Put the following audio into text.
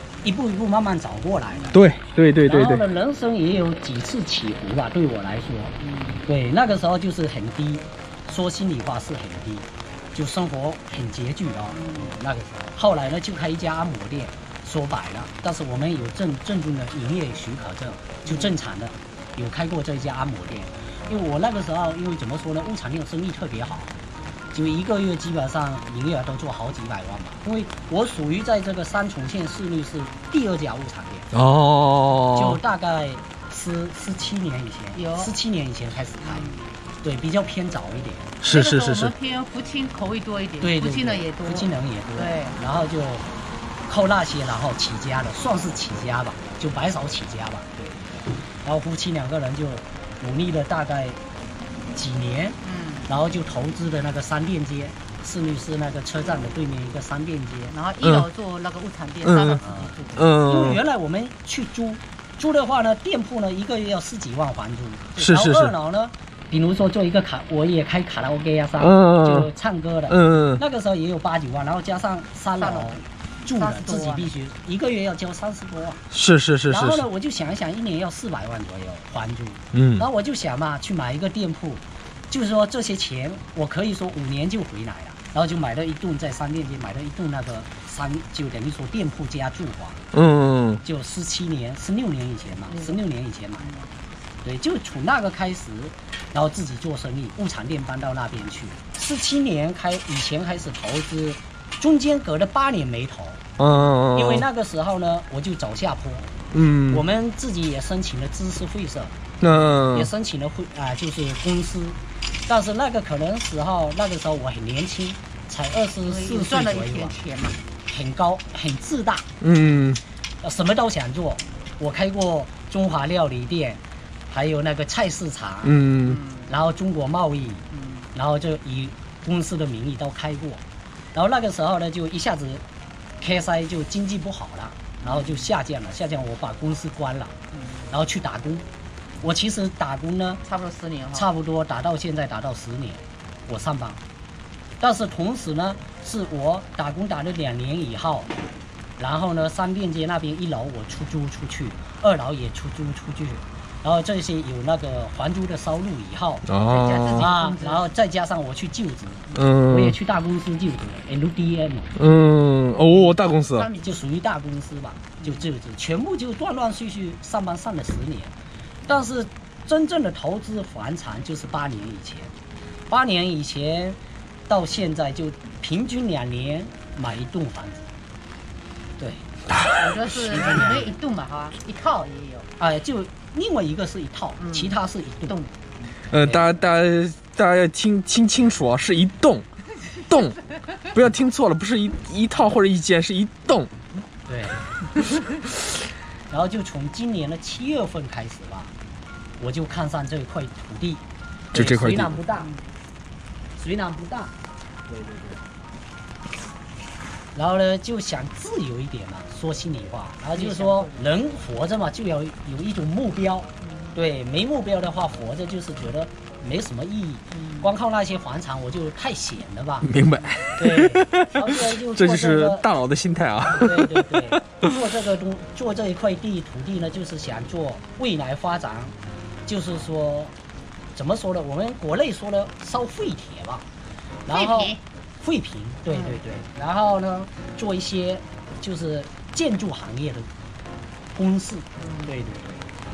一步一步慢慢找过来的。对对对对。然后呢，人生也有几次起伏吧。对我来说，对那个时候就是很低，说心里话是很低。就生活很拮据啊，那个时候，后来呢就开一家按摩店，说白了，但是我们有正正宗的营业许可证，就正常的，有开过这一家按摩店。因为我那个时候，因为怎么说呢，物产店生意特别好，就一个月基本上营业额都做好几百万吧。因为我属于在这个三重县市内是第二家物产店哦，就大概十十七年以前，有十七年以前开始开。对，比较偏早一点。是是是是。偏福清口味多一点。对福清人也多。福清人也多。对。然后就靠那些，然后起家的，算是起家吧，就白手起家吧。对。然后夫妻两个人就努力了大概几年。嗯。然后就投资的那个商店街，市律师那个车站的对面一个商店街。然后一楼做那个物产店，三楼自己住。嗯。因为原来我们去租，租的话呢，店铺呢一个月要十几万还租。是是是。然后二楼呢？比如说做一个卡，我也开卡拉 OK 啊，啥就唱歌的，那个时候也有八九万，然后加上三楼住的，自己必须一个月要交三十多万。是是是是。然后呢，我就想一想，一年要四百万左右还租。嗯。然后我就想嘛，去买一个店铺，就是说这些钱我可以说五年就回来了。然后就买了一栋在商店街买了一栋那个商，就等于说店铺加住房，嗯就十七年、十六年以前嘛，十六年以前买的。对，就从那个开始，然后自己做生意，物产店搬到那边去。四七年开以前开始投资，中间隔了八年没投，嗯嗯，因为那个时候呢，我就走下坡。嗯，我们自己也申请了知识会社，嗯也申请了会啊、就是公司，但是那个可能时候那个时候我很年轻，才二十四岁赚了一左右啊，点钱嘛。很高很自大，嗯呃什么都想做。我开过中华料理店，还有那个菜市场，嗯。然后中国贸易，嗯。然后就以公司的名义都开过，然后那个时候呢，就一下子 KSI 就经济不好了，然后就下降了，下降我把公司关了，嗯，然后去打工。我其实打工呢，差不多十年哈。差不多打到现在打到十年，我上班，但是同时呢，是我打工打了两年以后，然后呢，商店街那边一楼我出租出去，二楼也出租出去，然后这些有那个还租的收入以后。哦，啊然后再加上我去就职，嗯，我也去大公司就职，LDM 嗯哦，大公司，就属于大公司吧，就就职，全部就断断续续上班上了十年，但是真正的投资房产就是八年以前，八年以前到现在就平均两年买一栋房子，对，我觉得是你们一栋嘛哈，一套也有。哎，就另外一个是一套，嗯。其他是一栋，呃，大家大家大家要听听清楚啊，是一栋，栋，不要听错了，不是一一套或者一间，是一栋。对，然后就从今年的七月份开始吧，我就看上这块土地，就这块地。水量不大，水量不大，对对对。然后呢，就想自由一点嘛，说心里话，然后就是说人活着嘛，就要有一种目标，对，没目标的话，活着就是觉得没什么意义，光靠那些房产我就太闲了吧，明白，对，然后就就 这就是个大佬的心态啊。对对对，做这个东做这一块地土地呢，就是想做未来发展，就是说怎么说呢？我们国内说的烧废铁吧，然后废品废品，对对。对，然后呢做一些就是建筑行业的公示，对对